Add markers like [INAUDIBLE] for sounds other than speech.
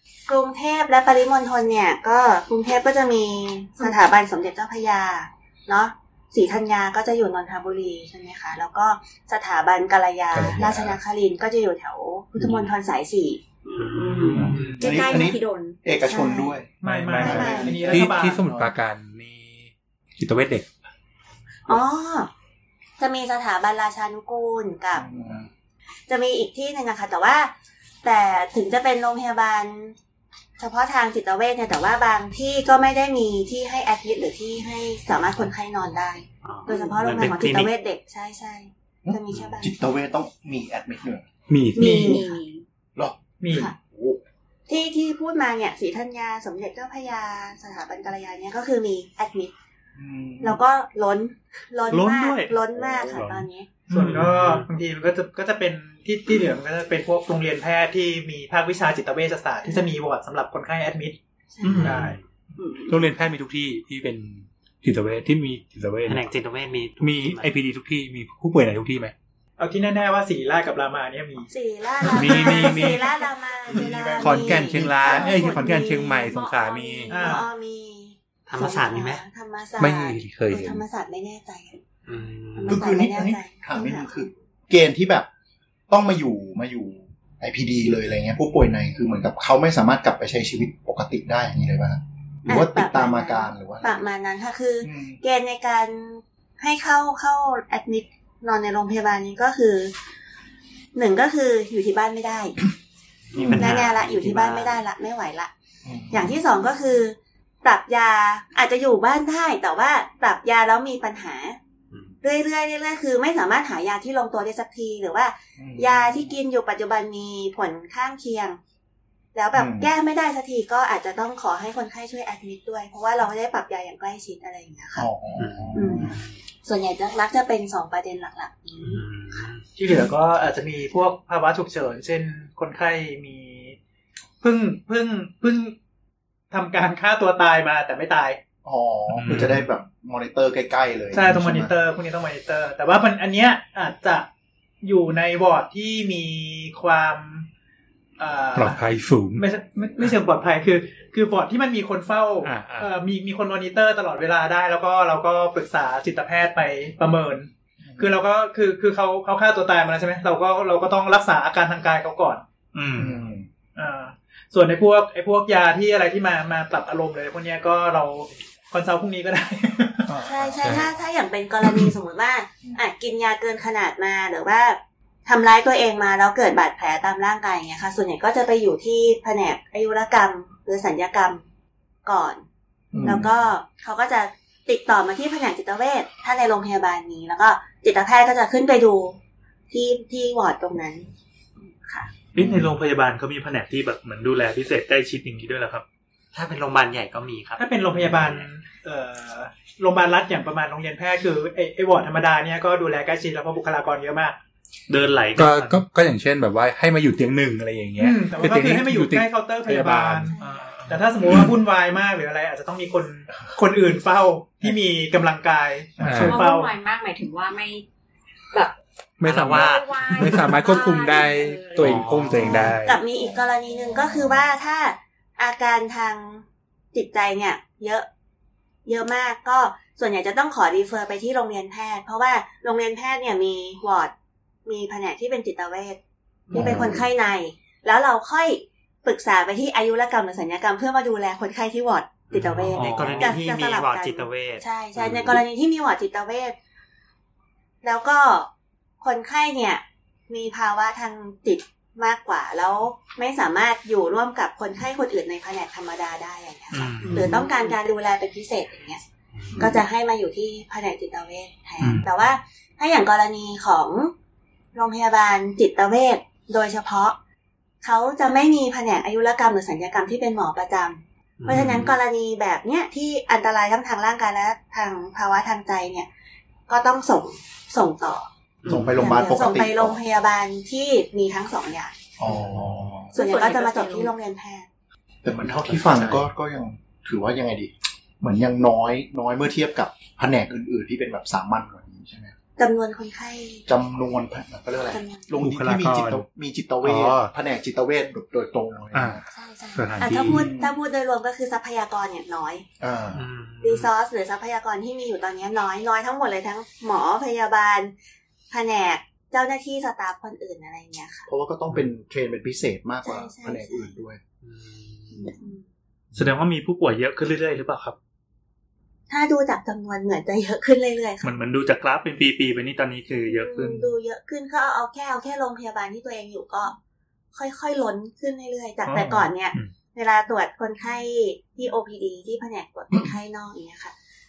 กรุงเทพและปริมณฑลเนี่ย ก็กรุงเทพก็จะมีสถาบันสมเด็จเจ้าพระยาเนาะศรีธัญญาก็จะอยู่นนทบุรีใช่ไหมคะ แล้วก็สถาบันกาลยา ราชนาครินทร์ก็จะอยู่แถวพุทธมณฑลสายสี่ อื อื ม ม ใกล้ๆอัน ม นี้ หิดล เอกชนด้วย ไม่ไม่ ไม่ อันนี้รั ที่ ฐบาล ที่สมุทรปราการนี่จิตเวชเด็ก อ๋อ จะมีสถาบันราชานุกูลกับ จะมีอีกที่หนึ่งอะค่ะ แต่ว่า แต่ถึงจะเป็นโรงพยาบาล เฉพาะทางจิตเวชเนี่ยแต่ว่าบางที่ก็ไม่ได้มีที่ให้แอดมิดหรือที่ให้สามารถคนไข้นอนได้ โดยเฉพาะโรงพยาบาลของจิตเวชเด็กใช่ใช่จะมีแค่บาง จิตเวชต้องมีแอดมิดหนึ่ง มี มี มีมี หรอ มี ค่ะ ที่ที่พูดมาเนี่ยศรีธัญญาสมเด็จเจ้าพระยาสถาบันกัลยาเนี่ยก็คือมีแอดมิด อืม แล้วก็ล้นล้น ล้น มาก ด้วย ล้นมากค่ะตอนนี้ ส่วนก็บางทีมันก็จะก็จะเป็นที่ที่เหลือมันก็จะเป็นพวกโรงเรียนแพทย์ที่มีภาควิชาจิตเวชศาสตร์ที่จะมีวอร์ดสำหรับคนไข้แอดมิดได้ อืม โรงเรียนแพทย์มีทุกที่ที่เป็นจิตเวชที่มีจิตเวช แผนกจิตเวชมีทุก มี ที่ไห IPD ทุกที่มีผู้ป่วยไหนทุกที่ไหม เอาที่แน่ๆว่าสีราชกับรามาเนี่ยมี สีล่ารา มี ม มี า มี สีล่ารามาจุฬามี ขอนแก่นเชียงรายเอ้ยขอนแก่นเชียงใหม่สงขลามี มอมี ธรรมศาสตร์มีไหม ธรรมศาสตร์ ไม่เคย อ เห็ อน ธรรมศาสตร์ไม่แน่ใจ อืม มั คื นแบบอคือนี่ ไม่แน่ใจ อันนี้ถามนิดนึงคือ เกณฑ์ที่แบบต้องมาอยู่มาอยู่ IPD เลยอะไรเงี้ยผู้ป่วยในคือเหมือนกับเขาไม่สามารถกลับไปใช้ชีวิตปกติได้อย่างนี้เลยป่ะฮะหรือว่าติดตามอาการหรือว่า ประมาณนั้นค่ะคืออ อืม เกณฑ์ในการให้เข้าเข้าแอดมิดนอนในโรงพยาบาลนี้ก็คือหนึ่งก็คืออยู่ที่บ้านไม่ได้ มีปัญหา แน่ๆละอยู่ที่บ้านไม่ได้ละไม่ไหวละ อืม อย่างที่สองก็คือ ปรับยาอาจจะอยู่บ้านได้ แต่ว่าปรับยาแล้วมีปัญหา เรื่อยๆเรื่อยๆคือ ไม่สามารถหายาที่ลงตัวได้สักทีหรือว่า อืม ยาที่กินอยู่ปัจจุบันมีผลข้างเคียง แล้วแบบ อืม แก้ไม่ได้สักทีก็อาจจะต้องขอให้คนไข้ช่วยแอดมิดด้วย เพราะว่าเราไม่ได้ปรับยาอย่างใกล้ชิดอะไรอย่างเงี้ยค่ะ อ๋ออ อืม ส่วนใหญ่จะรักจะเป็นสองประเด็นหลักๆนี้ อืม ที่เหลือก็อาจจะมีพวกภาวะฉุกเฉิน เช่นคนไข้มีเพิ่งเพิ่งเพิ่งทำการฆ่าตัวตายมาแต่ไม่ตาย อ๋อคือจะได้แบบมอนิเตอร์ใกล้ๆเลย ใช่ต้องมอนิเตอ ใช่ไห ร์พวกนี้ต้องมอนิเตอร์ แต่ว่ามันอันเนี้ยอาจจะอยู่ในวอร์ดที่มีความเอ่อ ปลอดภัยสูง ไม่ใช่ไม่ไม่เชิงปลอดภัยคือ คือบอร์ดที่มันมีคนเฝ้า อ่าอ่า เอ่อมีมีคนมอนิเตอร์ตลอดเวลาได้ แล้วก็เราก็ปรึกษาจิตแพทย์ไปประเมิน คือเราก็คือคือเขาเขาฆ่าตัวตายมาแล้วใช่ไหมเราก็เราก็ต้องรักษาอาการทางกายเขาก่อน อืม อืม อ่าส่วนในพวกไอ้พวกยาที่อะไรที่มามาปรับอารมณ์เลยพวกเนี้ยก็เราคอนซัลท์พรุ่งนี้ก็ได้ [LAUGHS] ใช่ใช่ถ้าถ้าอย่างเป็นกรณีสมมติว่าอาจกินยาเกินขนาดมาหรือว่าทำร้ายตัวเองมาแล้วเกิดบาดแผลตามร่างกายอย่างเงี้ยค่ะ ส่วนใหญ่ก็จะไปอยู่ที่แผนกอายุรกรรม หรือสัญญกรรมก่อน อืม แล้วก็เขาก็จะติดต่อมาที่แผนกจิตเวชถ้าในโรงพยาบาลนี้ แล้วก็จิตแพทย์ก็จะขึ้นไปดูที่ที่วอร์ดตรงนั้นค่ะ เอ๊ะในโรงพยาบาลเขามีแผนกที่แบบเหมือนดูแลพิเศษใกล้ชิดอย่างนี้ด้วยเหรอครับ ถ้าเป็นโรงพยาบาลใหญ่ก็มีครับ ถ้าเป็นโรงพยาบาลเอ่อโรงพยาบาลรัฐอย่างประมาณโรงเรียนแพทย์คือไอ้ไอ้วอร์ดธรรมดาเนี่ยก็ดูแลใกล้ชิดแล้วเพราะบุคลากรเยอะมาก เดินไหล ก็ น ก็ก็อย่างเช่นแบบว่าให้มาอยู่เตียงหนึ่งอะไรอย่างเงี้ย อืมแต่ว่าก็คือให้มาอยู่ใกล้เคาน์เตอร์พยาบาล พยาบาล อ่าแต่ถ้าสมมติว่าวุ่นวายมากหรืออะไร อาจจะต้องมีคนคนอื่นเฝ้าที่มีกำลังกายมาช่วย เพราะ เฝ้า วุ่นวายมากหมายถึงว่าไม่แบบ ไม่สามารถ ไม่สามารถควบคุมได้ตัวเองควบคุมตัวเองได้ กับมีอีกกรณีหนึ่งก็คือว่าถ้าอาการทางจิตใจเนี่ย เยอะ เยอะมากก็ส่วนใหญ่จะต้องขอรีเฟอร์ไปที่โรงเรียนแพทย์ เพราะว่าโรงเรียนแพทย์เนี่ยมีวอร์ด มีแผนกที่เป็นจิตเวชที่เป็นคนไข้ใน แล้วเราค่อยปรึกษาไปที่อายุรกรรมหรือสัญญกรรมเพื่อมาดูแลคนไข้ที่วอร์ดจิตเวช ในกรณีที่มีวอร์ดจิตเวช ใช่ใช่ในกรณีที่มีวอร์ดจิตเวชแล้วก็คนไข้เนี่ย มีภาวะทางจิตมากกว่า แล้วไม่สามารถอยู่ร่วมกับคนไข้คนอื่นในแผนกธรรมดาได้อย่างเงี้ยค่ะ อืม หรือต้องการการดูแลเป็นพิเศษอย่างเงี้ย ก็จะให้มาอยู่ที่แผนกจิตเวชแทนแต่ว่าถ้าอย่างกรณีของโรงพยาบาลจิตเวชโดยเฉพาะ เขาจะไม่มีแผนกอายุรกรรมหรือสัญญกรรมที่เป็นหมอประจำ เพราะฉะนั้นกรณีแบบเนี้ยที่อันตรายทั้งทางร่างกายและทางภาวะทางใจเนี่ย ก็ต้องส่งส่งต่อ ส่งไปโรงพยาบาลปก ส่ง ติ ไปโรงพยาบาลที่มีทั้งสองอย่าง อ๋อ ส่วนใหญ่ก็จะมาจบที่โรงเรียนแพทย์ แต่เหมือนเท่าที่ฟังก็ก็ยังถือว่ายังไงดี เหมือนยังน้อยน้อยเมื่อเทียบกับแผนกอื่นๆที่เป็นแบบสามัญกว่านี้ใช่ไหม จำนวนคนไข้ จำนวนแผนกก็เรียกอะไร จำนวน โรงพยาบาลที่มีจิตมีจิตเวช อ๋อ แผนกจิตเวชโดยตรงเลยนะ ใช่ใช่ สถาน อ่ะ ที่ ถ้าพูดถ้าพูดโดยรวมก็คือทรัพยากรเนี่ยน้อย อ่า อืม รีซอสหรือทรัพยากรที่มีอยู่ตอนเนี้ยน้อยน้อยทั้งหมดเลยทั้งหมอพยาบาล แผนกเจ้าหน้าที่สตาฟคนอื่นอะไรเงี้ยค่ะ เพราะว่าก็ต้องเป็นเทรนเป็นพิเศษมากกว่า ใช่ใช่ แผนกอื่นด้วย อืม แสดงว่ามีผู้ป่วยเยอะขึ้นเรื่อยๆหรือเปล่าครับ ถ้าดูจากจำนวนเหมือนจะเยอะขึ้นเรื่อยๆค่ะ มันมันดูจากกราฟเป็นปีๆไปนี่ตอนนี้คือเยอะขึ้น ดูเยอะขึ้นก็เอาแค่เอาแค่โรงพยาบาลที่ตัวเองอยู่ก็ ค่อยๆล้นขึ้นเรื่อยๆจาก อ๋อ แต่ก่อนเนี่ย อืม เวลาตรวจคนไข้ที่ OPD ที่แผนกตรวจคนไข้นอกอย่างเงี้ยค่ะ